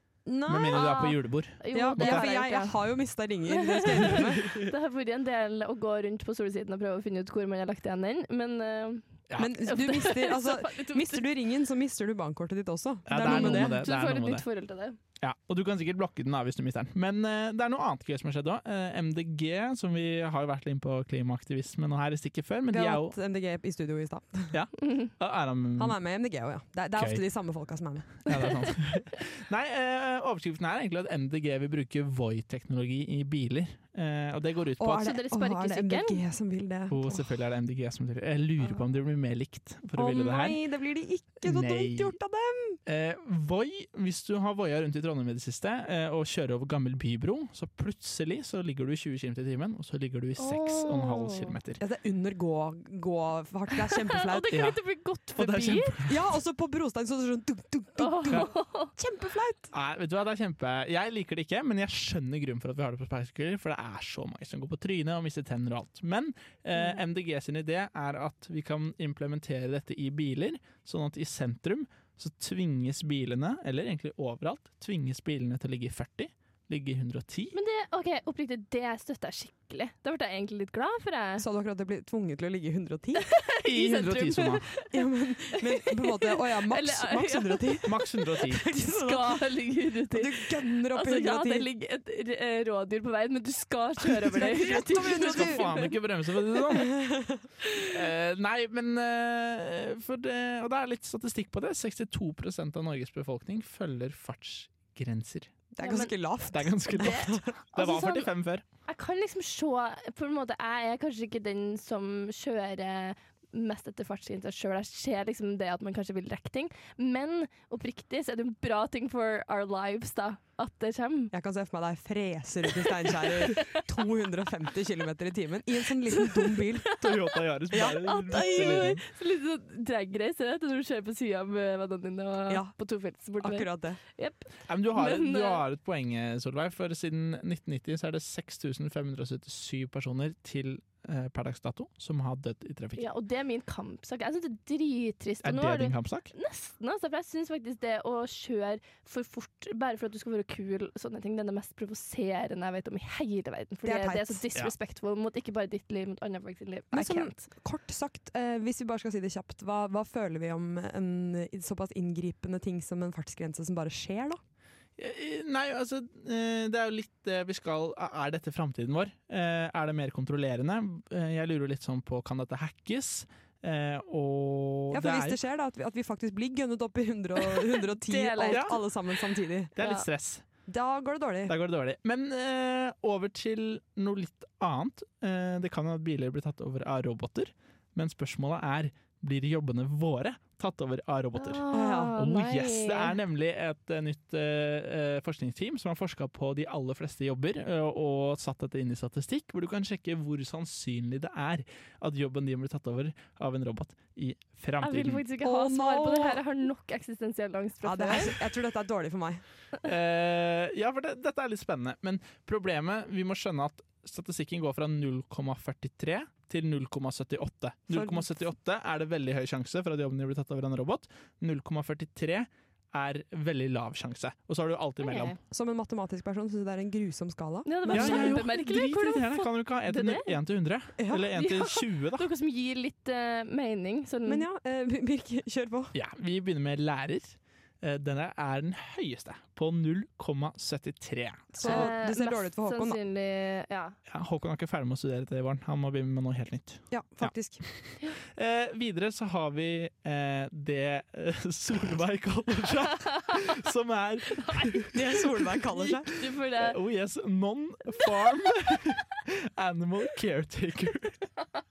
Nei. Med mindre du er på julebord. Ja, det, for jeg, jeg har jo mista ringer. Det skal jeg innrømme. Det har vært en del å gå rundt på solsiden og prøve å finne ut hvor man har lagt igjen den, men eh, Men du mister, altså, mister du ringen, så mister du bankkortet ditt også. Ja, det er noe med det. Så du er får noe et med nytt det. forhold til det. Ja, og du kan sikkert blokke den da, hvis du mister den. Men eh, det er noe annet gøy som har skjedd Eh, òg. MDG, som vi har vært inne på klimaaktivisme nå her i stikket før, men Vi de har er jo hatt MDG i studio i stad. ja. Ja, er han, Han er med i MDG òg, ja. Det er, det er Gøy. ofte de samme folka som er med. Ja, det er sant. Nei, eh, overskriften er egentlig at MDG vil bruke Voi-teknologi i biler. Eh, og det går ut på Å, at er det, å, er det MDG som vil det? Og selvfølgelig er det MDG som vil Jeg lurer på om det blir mer likt for å Å ville det her. nei, det blir de ikke! Så Nei. dumt gjort av dem! Eh, Voi, hvis du har voia rundt i Trondheim i det siste eh, og kjører over gammel bybro, så plutselig så ligger du i 20 km i timen, og så ligger du i 6,5 km. Ja, det er under gå, gåfart. Det er kjempeflaut. Og det kommer Ja. til å bli godt Og det er forbi. Ja, og så på brostein så sånn dunk, dunk, dunk, dunk. Kjempeflaut! Nei, vet du hva, det er kjempe Jeg liker det ikke, men jeg skjønner grunnen for at vi har det på sparkesykler, for det er så mange som går på trynet og mister tenner og alt. Men eh, MDG sin idé er at vi kan implementere dette i biler, sånn at i sentrum så tvinges bilene, eller egentlig overalt, tvinges bilene til å ligge i 40, ligge i 110. Men det, ok, oppriktig, det støtter jeg skikkelig. Da ble jeg egentlig litt glad for det. Sa du akkurat det blir tvunget til å ligge i 110? I 110-sona. ja, men, men på en måte Å ja, maks, Eller, maks ja. 110. Maks 110. skal ligge i 110. Du gønner opp i Altså, ja, det 110. ligger et r- eh, rådyr på veien, men du skal kjøre over det. i Rett over 110. Du skal faen ikke bremse, for å si det sånn. Eh, nei, men eh, for det, Og det er litt statistikk på det. 62 av Norges befolkning følger fartsgrenser. Det er ganske lavt. Det er ganske lavt. Det altså, var sånn- 45 før. Jeg kan liksom se på en måte, Jeg er kanskje ikke den som kjører mest etter fartsgrensa sjøl. Jeg ser liksom det at man kanskje vil rekke ting. Men oppriktig så er det en bra ting for our lives, da. At det kommer. Jeg kan se for meg deg freser ut i Steinkjer i 250 km i timen i en sånn liten dum bil. Toyota Yaris Ja, bare At jeg så litt sånn dragrace, det, når du kjører på sida med vennene dine og Ja. på tofelts bortover. Akkurat det. Jep. Nei, men du, har Men, et, du eh, har et poeng, eh, Solveig. For siden 1990 så er det 6577 personer til eh, per dags dato som har dødd i trafikken. Ja, og det er min kampsak. Jeg syns det er drittrist. og Er nå det har du- din kampsak? Nesten, altså. For jeg syns faktisk det å kjøre for fort bare for at du skal være kul, sånne ting, det er det mest provoserende jeg vet om i hele verden. For Det det er er, teit. så disrespectful mot ikke bare ditt liv, mot andre folk sitt liv. I Men sånn, can't. kort sagt, eh, hvis vi bare skal si det kjapt, hva, hva føler vi om en såpass inngripende ting som en fartsgrense som bare skjer, da? Eh, Nei, altså eh, Det er jo litt det vi skal Er dette framtiden vår? Eh, Er det mer kontrollerende? Eh, Jeg lurer litt sånn på Kan dette hackes? Eh, Og Ja, for det Hvis er, det skjer, da, at vi, at vi faktisk blir gønnet opp i 100 og 110 Det er alt, leit. alle sammen samtidig. det er litt stress. Da går det dårlig. Der går det dårlig. Men eh, over til noe litt annet. Eh, det kan jo at biler blir tatt over av roboter, men spørsmålet er blir jobbene våre tatt over av roboter? Ah, oh, nei. yes. Det er nemlig et eh, nytt eh, eh, forskningsteam som har forska på de aller fleste jobber, eh, og satt dette inn i statistikk, hvor du kan sjekke hvor sannsynlig det er at jobben din blir tatt over av en robot i Jeg vil framtiden. faktisk ikke ha Å, svar på no. det her. Jeg har nok eksistensiell angst Ja, fra det er, før. jeg tror dette er dårlig for meg. Eh, ja, for det, dette er litt spennende. Men problemet Vi må skjønne at statistikken går fra 0,43 til 0,78. 0,78 er det veldig høy sjanse for at jobben din blir tatt over av en robot. 0,43 er veldig lav sjanse. Og så har du alt imellom. Som en matematisk person syns jeg det er en grusom skala. Ja, det var Ja, ja, ja. kjempemerkelig. Hvor har du Dritirriterende. fått Kan du ikke ha 1 til, det? 1 til 100? Eller 1 til Ja. 20, da? Noe som gir litt eh, mening. Sånn. Men ja, eh, Birk, kjør på. Ja, Vi begynner med lærer. Eh, Eh, Denne er den høyeste, på 0,73. Eh, mest Sannsynlig, ja. Ja, Håkon er ikke ferdig med å studere til våren. Han må begynne med noe helt nytt. Ja, faktisk. Eh, videre så har vi eh, det eh, Solveig kaller seg, som er Det Solveig kaller seg? Du for det. Oh yes, non-farm animal caretaker.